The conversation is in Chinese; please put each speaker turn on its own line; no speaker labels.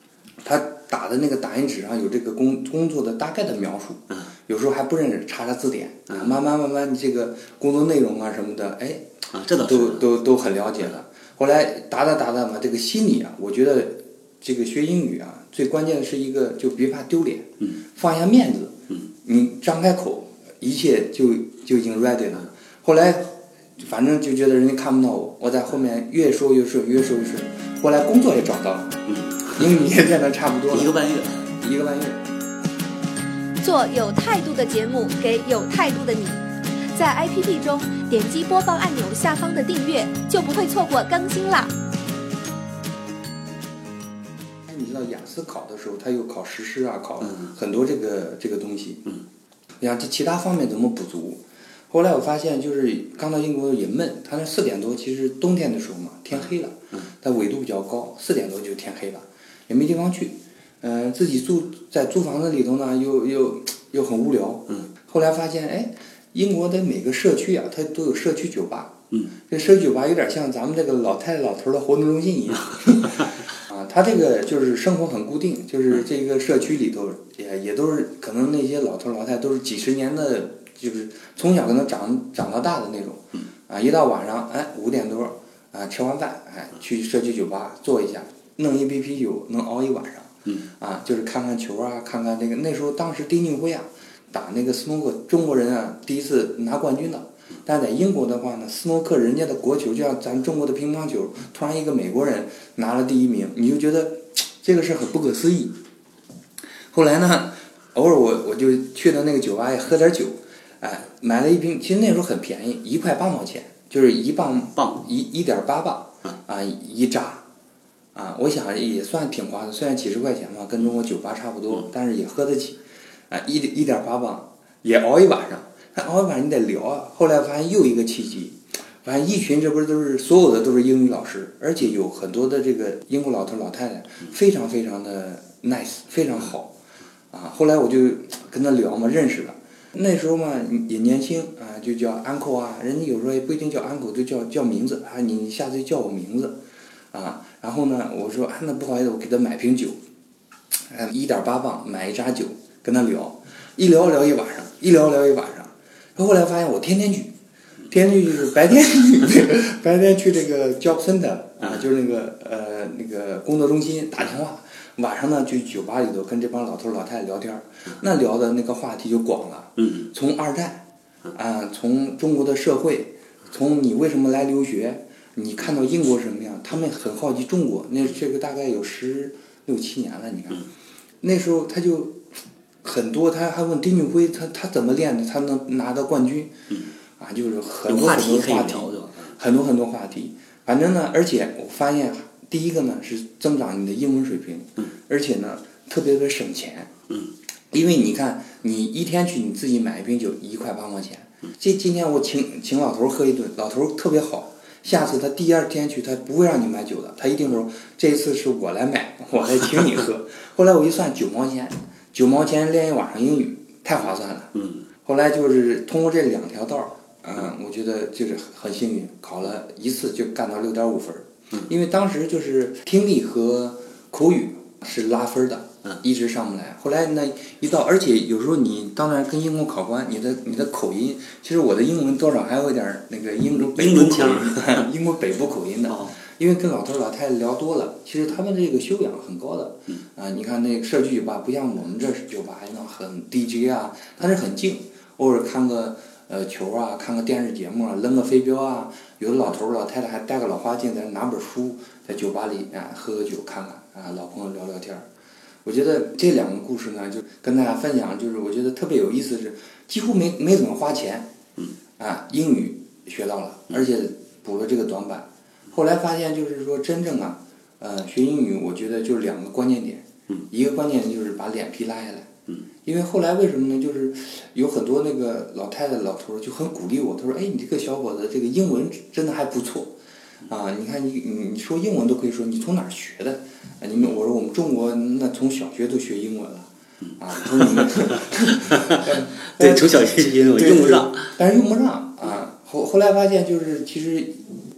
他打的那个打印纸上有这个工工作的大概的描述，
嗯
有时候还不认识，查查字典，啊
嗯
慢慢慢慢你这个工作内容啊什么的，哎，
啊，这倒是
都都都很了解了。后来打打打打嘛，这个心理啊，我觉得这个学英语啊，最关键的是一个就别怕丢脸，
嗯
放下面子，
嗯
你张开口，一切就就已经 ready 了。后来反正就觉得人家看不到我，我在后面越说越顺，越说越顺。后来工作也找到了，
嗯，
英语也练得差不多了，
一个半月，
一个半月。
做有态度的节目，给有态度的你。在 APP 中点击播放按钮下方的订阅，就不会错过更新啦。
你知道雅思考的时候，它有考实施啊，考
嗯
很多这个这个东西。
嗯，
呀，这其他方面怎么补足？后来我发现，就是刚到英国也闷，它那四点多，其实冬天的时候嘛，天黑了，
嗯
它纬度比较高，四点多就天黑了，也没地方去。嗯、自己住在租房子里头呢，又又又很无聊。
嗯
后来发现，哎，英国的每个社区啊，它都有社区酒吧。
嗯
这社区酒吧有点像咱们这个老太太老头儿的活动中心一样。啊，他这个就是生活很固定，就是这个社区里头也也都是可能那些老头儿老太太都是几十年的，就是从小可能长长到大的那种。啊，一到晚上，哎，五点多，啊，吃完饭，哎，去社区酒吧坐一下，弄一杯啤酒，能熬一晚上。
嗯
啊，就是看看球啊，看看那个那时候当时丁俊晖啊打那个斯诺克，中国人啊第一次拿冠军的。但在英国的话呢，斯诺克人家的国球就像咱中国的乒乓球，突然一个美国人拿了第一名，你就觉得这个事很不可思议。后来呢，偶尔我我就去到那个酒吧也喝点酒，哎，买了一瓶，其实那时候很便宜，一块八毛钱，就是一磅
磅
一一点八磅
嗯
啊一扎，啊，我想也算挺划算，虽然几十块钱嘛，跟中国酒吧差不多，但是也喝得起，啊，一一点八磅也熬一晚上，但熬一晚上你得聊啊。后来发现又一个契机，发现一群这不是都是所有的都是英语老师，而且有很多的这个英国老头老太太，非常非常的 nice，非常好，啊，后来我就跟他聊嘛，认识了。那时候嘛也年轻啊，就叫 uncle 啊，人家有时候也不一定叫 uncle，就叫叫名字啊，你下次就叫我名字，啊，然后呢，我说啊，那不好意思，我给他买瓶酒，哎，一点八磅买一扎酒，跟他聊，一聊聊一晚上，一聊聊一晚上，后来发现我天天去，天天去就是白天去， 白天去这个 job center
嗯
啊，就是那个呃那个工作中心打电话，晚上呢去酒吧里头跟这帮老头老太太聊天儿，那聊的那个话题就广了。
嗯
从二战，啊，从中国的社会，从你为什么来留学，你看到英国什么样，他们很好奇中国。那这个大概有十六七年了，你
嗯
看，那时候他就很多，他还问丁俊晖，他他怎么练的，他能拿到冠军，啊，就是
嗯
很
有
多
话
很
题
多
可以
话题，
聊对吧？
很多很多话题。反正呢，而且我发现啊第一个呢是增长你的英文水平，而且呢特别特别省钱。
嗯
因为你看，你一天去你自己买一瓶酒一块八毛钱，这今天我请请老头儿喝一顿，老头儿特别好。下次他第二天去，他不会让你买酒的，他一定说这次是我来买， 我来请你 喝。后来我一算九毛钱，九毛钱练一晚上英语，太划算了。
嗯
后来就是通过这两条道儿，嗯，我觉得就是很幸运，考了一次就干到六点五分儿，
嗯
因为当时就是听力和口语是拉分儿的
嗯，
一直上不来。后来呢，一到而且有时候你当然跟英国考官，你的你的口音，其实我的英文多少还有一点儿那个英国北
英
部
伦
口
腔
音，英国北部口音的。
哦
因为跟老头儿老太太聊多了，其实他们这个修养很高的。啊，你看那个社区酒吧，不像我们这是酒吧那很 DJ 啊，它是很静，偶尔看个呃球啊，看个电视节目啊，扔个飞镖啊，有的老头儿老太太还戴个老花镜，在那拿本书，在酒吧里啊喝喝酒，看看啊老朋友聊聊天儿。我觉得这两个故事呢，就跟大家分享，就是我觉得特别有意思是，几乎没没怎么花钱，啊，英语学到了，而且补了这个短板。后来发现就是说，真正啊，呃，学英语，我觉得就两个关键点，
嗯
一个关键就是把脸皮拉下来。
嗯
因为后来为什么呢？就是有很多那个老太太、老头儿就很鼓励我，他说：“哎，你这个小伙子，这个英文真的还不错，啊，你看你你你说英文都可以说，你从哪儿学的？啊，你们我说我们中国那从小学都学英文了，啊，从你们
对，从小学习英文
对
用不上，，
对但是用不上啊。后后来发现就是其实。